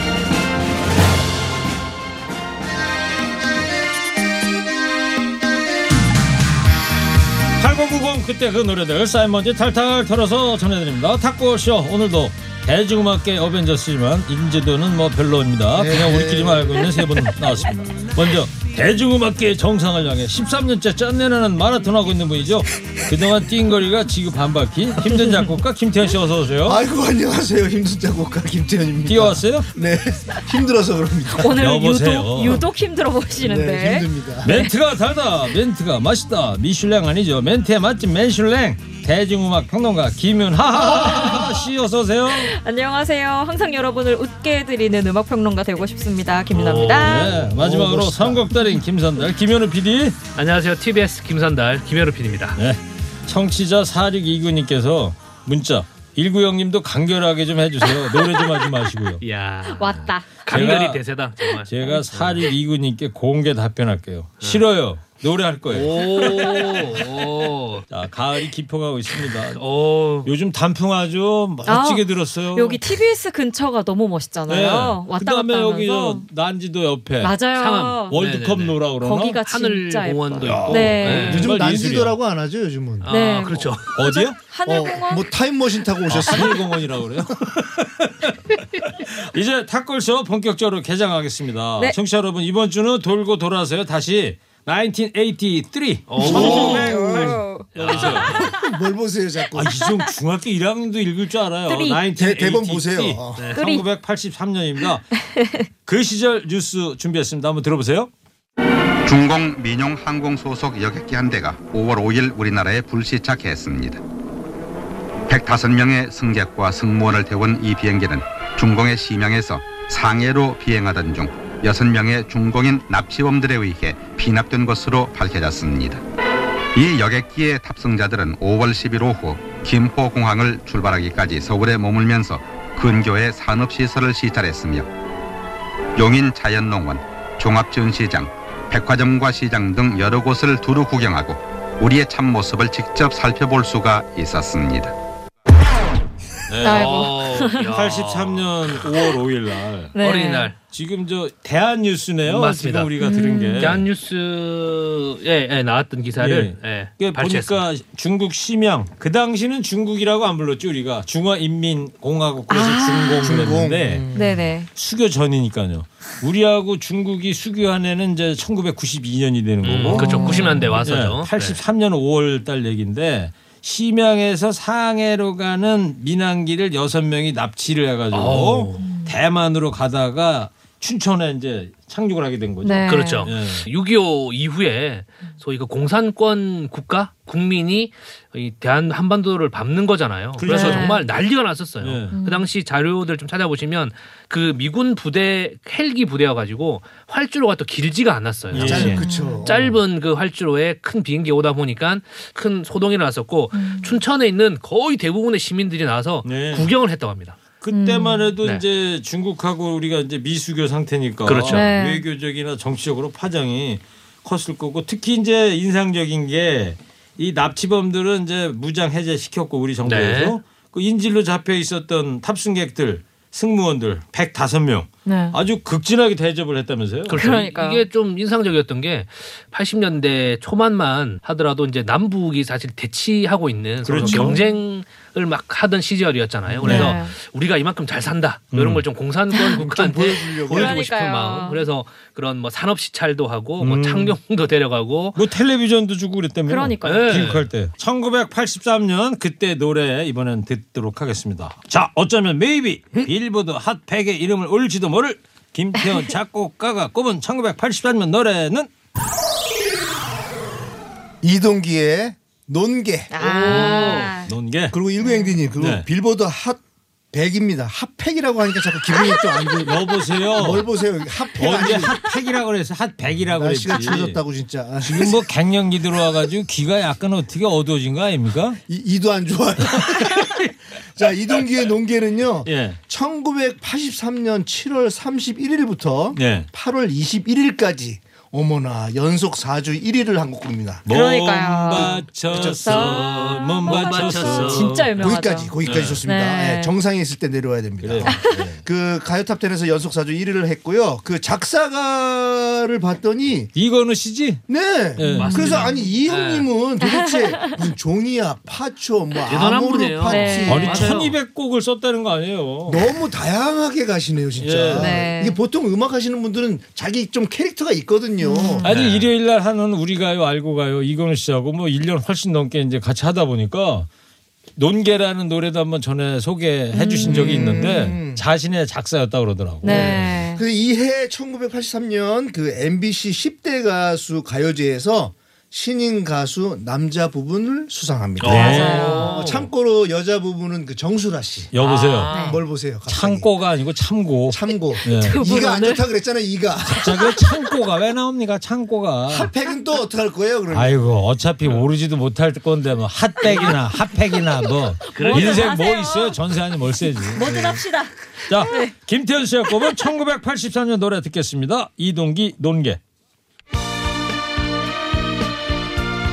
탈곡구공 그때 그 노래들 사이먼즈 탈탈 털어서 전해드립니다 탁구쇼 오늘도 대중음악계 어벤져스지만 인지도는 뭐 별로입니다 예. 그냥 우리끼리만 알고 있는 세 분 나왔습니다 먼저 대중음악계 정상을 향해 13년째 짠내나는 마라톤 하고 있는 분이죠 그동안 띵거리가 지구 반바퀴 힘든 작곡가 김태현 씨 어서 오세요 아이고 안녕하세요 힘든 작곡가 김태현입니다. 뛰어왔어요? 네 힘들어서 그럽니다. 오늘 여보세요. 유독 유독 힘들어 보시는데 네 힘듭니다. 멘트가 달다 멘트가 맛있다 미슐랭 아니죠 멘트의 맛집 맨슐랭 대중음악 평론가 김윤하 씨 어서 오세요 안녕하세요. 항상 여러분을 웃게 해드리는 음악 평론가 되고 싶습니다. 김윤아입니다. 네, 마지막으로 멋있다. 선곡달인 김선달 김현우 PD 안녕하세요. TBS 김선달 김현우 PD입니다. 네, 청취자 4629님께서 문자 190님도 간결하게 좀 해주세요 노래 좀 하지 마시고요 이야. 왔다. 강렬히 제가- 대세다. 정말. 제가 4629님께 공개 답변할게요 싫어요 노래할 거예요 오. 자 가을이 깊어가고 있습니다 오. 오. 요즘 단풍 아주 멋지게 아, 들었어요 여기 TBS 근처가 너무 멋있잖아요. 네. 왔다 그다음에 갔다 여기 하면서 저 난지도 옆에 맞아요. 상암. 월드컵 네네네. 노라 그러나 거기가 하늘 진짜 공원도 예뻐요. 있고. 네. 네. 요즘 정말 난지도라고 안 하죠 요즘은. 아, 네. 그렇죠. 어디요? 하늘공원. 뭐 타임머신 타고 오셨어요? 하늘공원이라고 그래요. 이제 탁골쇼 본격적으로 개장하겠습니다. 네. 청취자 여러분 이번 주는 돌고 돌아서요 다시 1983. 오. 여기서 뭘 보세요 자꾸. 아 이종 중학교 1학년도 읽을 줄 알아요. 뚜리. 1983. 대- 대본 보세요. 어. 뚜리. 1983년입니다. 그 시절 뉴스 준비했습니다. 한번 들어보세요. 중공 민용 항공 소속 여객기 한 대가 5월 5일 우리나라에 불시착했습니다. 105명의 승객과 승무원을 태운 이 비행기는 중공의 심양에서 상해로 비행하던 중 6명의 중공인 납치범들에 의해 피납된 것으로 밝혀졌습니다. 이 여객기의 탑승자들은 5월 10일 오후 김포공항을 출발하기까지 서울에 머물면서 근교의 산업시설을 시찰했으며 용인 자연농원, 종합지원시장, 백화점과 시장 등 여러 곳을 두루 구경하고 우리의 참모습을 직접 살펴볼 수가 있었습니다. 네. 어, 아이고. 83년 5월 5일 날. 네. 어, 어린이날. 지금 저 대한 뉴스네요. 맞습니다. 지금 우리가 음. 들은 네. 게. 대한뉴스에 예, 나왔던 기사를 예. 예, 그게 발췌했습니다. 보니까 중국 심양 그 당시는 중국이라고 안 불렀죠 우리가 중화인민공화국에서 중공했는데 음. 네네. 수교 전이니까요. 우리하고 중국이 수교한 해는 이제 1992년이 되는 거고. 네, 음, 그렇죠. 90년대 와서죠. 네, 83년 5월 달 얘기인데 심양에서 상해로 가는 민항기를 여섯 명이 납치를 해가지고 아우. 대만으로 가다가 춘천에 이제 착륙을 하게 된 거죠. 네. 네. 그렇죠. 예. 6.25 이후에 소위 그 공산권 국가 국민이 이 대한 한반도를 밟는 거잖아요. 그래서 네. 정말 난리가 났었어요. 네. 그 당시 자료들 좀 찾아보시면 그 미군 부대 헬기 부대여 가지고 활주로가 또 길지가 않았어요. 예. 짧 그쵸. 짧은 그 활주로에 큰 비행기 오다 보니까 큰 소동이 났었고 춘천에 있는 거의 대부분의 시민들이 나와서 네. 구경을 했다고 합니다. 그때만 음. 해도 네. 이제 중국하고 우리가 이제 미수교 상태니까 그렇죠. 네. 외교적이나 정치적으로 파장이 컸을 거고 특히 이제 인상적인 게 이 납치범들은 이제 무장 해제 시켰고 우리 정부에서 네. 그 인질로 잡혀 있었던 탑승객들 승무원들 105명 네. 아주 극진하게 대접을 했다면서요. 그렇죠. 그러니까요. 이게 좀 인상적이었던 게 80년대 초반만 하더라도 이제 남북이 사실 대치하고 있는 서로 그렇죠. 경쟁을 막 하던 시절이었잖아요. 그래서 네. 우리가 이만큼 잘 산다 음. 뭐 이런 걸 좀 공산권 국가한테 보여주고 싶은 그러니까요. 마음. 그래서 그런 뭐 산업 시찰도 하고 뭐 음. 창경도 데려가고 뭐 텔레비전도 주고 그랬다며. 그러니까요. 네. 기획할 때. 1983년 그때 노래 이번엔 듣도록 하겠습니다. 자, 어쩌면 메이비 빌보드 핫 100의 이름을 올지도 모를 김태현 작곡가가 꼽은 1983년 노래는 이동기의 논개. 아. 논개. 그리고 일구행디님 그리고 네. 빌보드 핫 100입니다. 핫팩이라고 하니까 자꾸 기분이 좀안 좋. 여보세요. 뭘 보세요? 여기 핫팩 뭐? 언제 아니고 핫 100이라고 그랬어? 핫 100이라고 그랬지. 날씨가 추워졌다고 진짜. 아, 지금 뭐 갱년기 들어와가지고 귀가 약간 어떻게 어두워진 거 아닙니까? 이, 이도 안 좋아요. 자 이동기의 논개는요. 예. 1983년 7월 31일부터 예. 8월 21일까지 어머나 연속 4주 1위를 한 곡입니다. 그러니까요. 못 맞췄어, 못 맞췄어. 진짜 유명하죠. 거기까지 거기까지 좋습니다. 네. 예, 정상에 있을 때 내려와야 됩니다. 그래요. 네. 그 가요탑 10에서 연속 4주 1위를 했고요. 그 작사가를 봤더니 이건우 씨지? 네. 맞습니다. 네. 그래서 아니 이 형님은 도대체 무슨 종이학, 파초, 뭐 대단한 아모르 분이에요. 파티 네. 아니 맞아요. 1200곡을 썼다는 거 아니에요. 어. 너무 다양하게 가시네요, 진짜. 예. 네. 이게 보통 음악 하시는 분들은 자기 좀 캐릭터가 있거든요. 아니 일요일 날 하는 우리가요 알고 가요 이건우 씨하고 뭐 1년 훨씬 넘게 이제 같이 하다 보니까 논개라는 노래도 한번 전에 소개해 주신 적이 있는데 자신의 작사였다 그러더라고. 네. 근데 이해 1983년 그 MBC 10대 가수 가요제에서 신인 가수 남자 부분을 수상합니다. 맞아요. 어, 참고로 여자 부분은 그 정수라 씨. 여보세요. 뭘 보세요? 갑자기. 창고가 아니고 참고. 아. 참고. 예. 이가 안 좋다 그랬잖아요. 이가. 자기 창고가 왜 나옵니까? 창고가. 핫팩은 또 어떻게 할 거예요? 그러면. 아이고 어차피 오르지도 못할 건데 뭐 핫팩이나 핫팩이나 뭐 인생 뭐 하세요. 있어요? 전세 아니 월세지. 뭐든 합시다. 자, 네. 김태현 씨의 꼽은 1983년 노래 듣겠습니다. 이동기 논개.